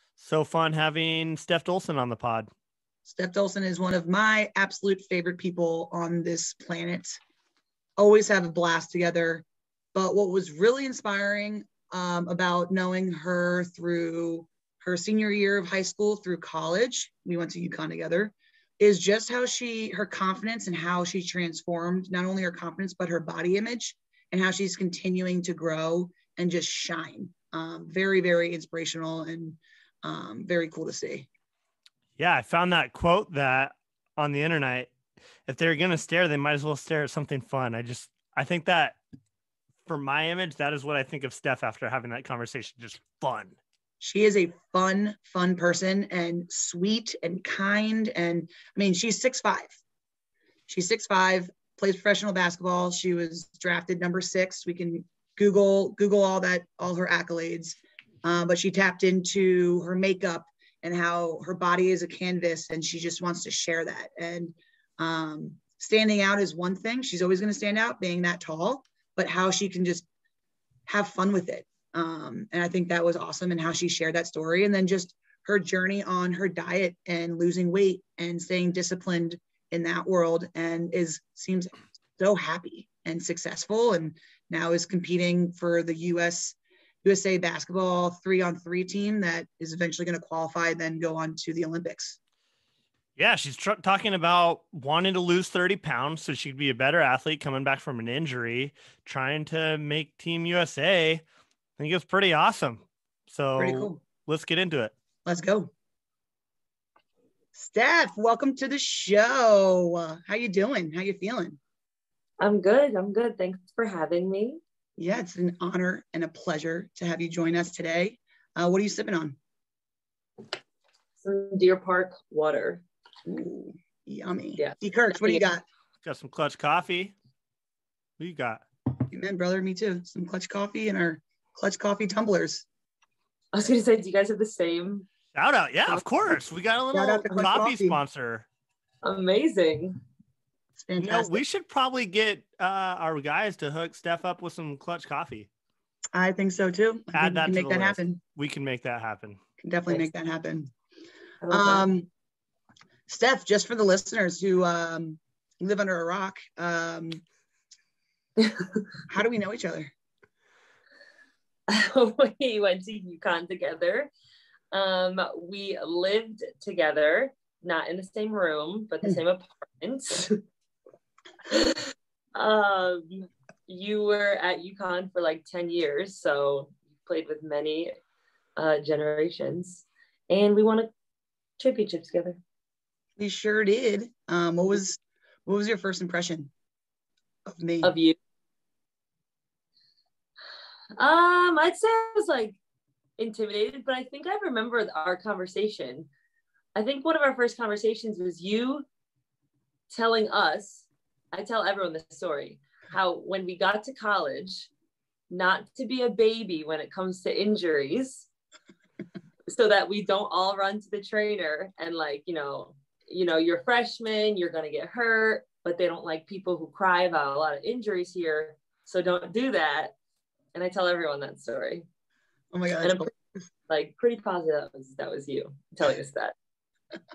So fun having Stef Dolson on the pod. Stef Dolson is one of my absolute favorite people on this planet. Always have a blast together. But what was really inspiring um, about knowing her through her senior year of high school through college, we went to UConn together, is just how she, her confidence and how she transformed not only her confidence, but her body image and how she's continuing to grow and just shine. Um, very, very inspirational and um, very cool to see. Yeah, I found that quote that on the internet. If they're gonna stare, they might as well stare at something fun. I just I think that for my image, that is what I think of Stef after having that conversation. Just fun. She is a fun, fun person and sweet and kind. And I mean, she's six five. She's six five, plays professional basketball. She was drafted number six. We can Google Google all that, all her accolades. Uh, but she tapped into her makeup and how her body is a canvas, and she just wants to share that. And um, standing out is one thing. She's always going to stand out, being that tall. But how she can just have fun with it. Um, and I think that was awesome, and how she shared that story, and then just her journey on her diet and losing weight and staying disciplined in that world, and is seems so happy and successful and now is competing for the US USA basketball three on three team that is eventually going to qualify, then go on to the Olympics. Yeah, she's tr- talking about wanting to lose 30 pounds so she could be a better athlete coming back from an injury, trying to make Team USA. I think it's pretty awesome. So pretty cool. let's get into it. Let's go. Stef, welcome to the show. How you doing? How you feeling? I'm good. I'm good. Thanks for having me. Yeah, it's an honor and a pleasure to have you join us today. Uh, what are you sipping on? Some Deer Park water. Ooh, yummy. Yeah. D. Kirks, what do you got? Got some clutch coffee. What you got? Amen, brother. Me too. Some clutch coffee and our clutch coffee tumblers. I was gonna say, do you guys have the same? Shout out, yeah, of course. We got a little coffee, coffee sponsor. Amazing. It's fantastic. You know, we should probably get uh, our guys to hook Stef up with some clutch coffee. I think so too. I Add that make that list. happen. We can make that happen. Can definitely make that happen. Um, Stef, just for the listeners who um, live under a rock, um, how do we know each other? we went to UConn together. Um, we lived together, not in the same room, but the hmm. same apartment. um, you were at UConn for like 10 years, so you played with many uh, generations, and we won a championship together. We sure did. Um, what was what was your first impression of me? Of you? Um, I'd say I was like intimidated, but I think I remember our conversation. I think one of our first conversations was you telling us I tell everyone this story how when we got to college, not to be a baby when it comes to injuries, so that we don't all run to the trainer and like, you know, you know, you're freshman, you're gonna get hurt, but they don't like people who cry about a lot of injuries here. So don't do that. And I tell everyone that story. Oh my god. like pretty positive that was that was you telling us that.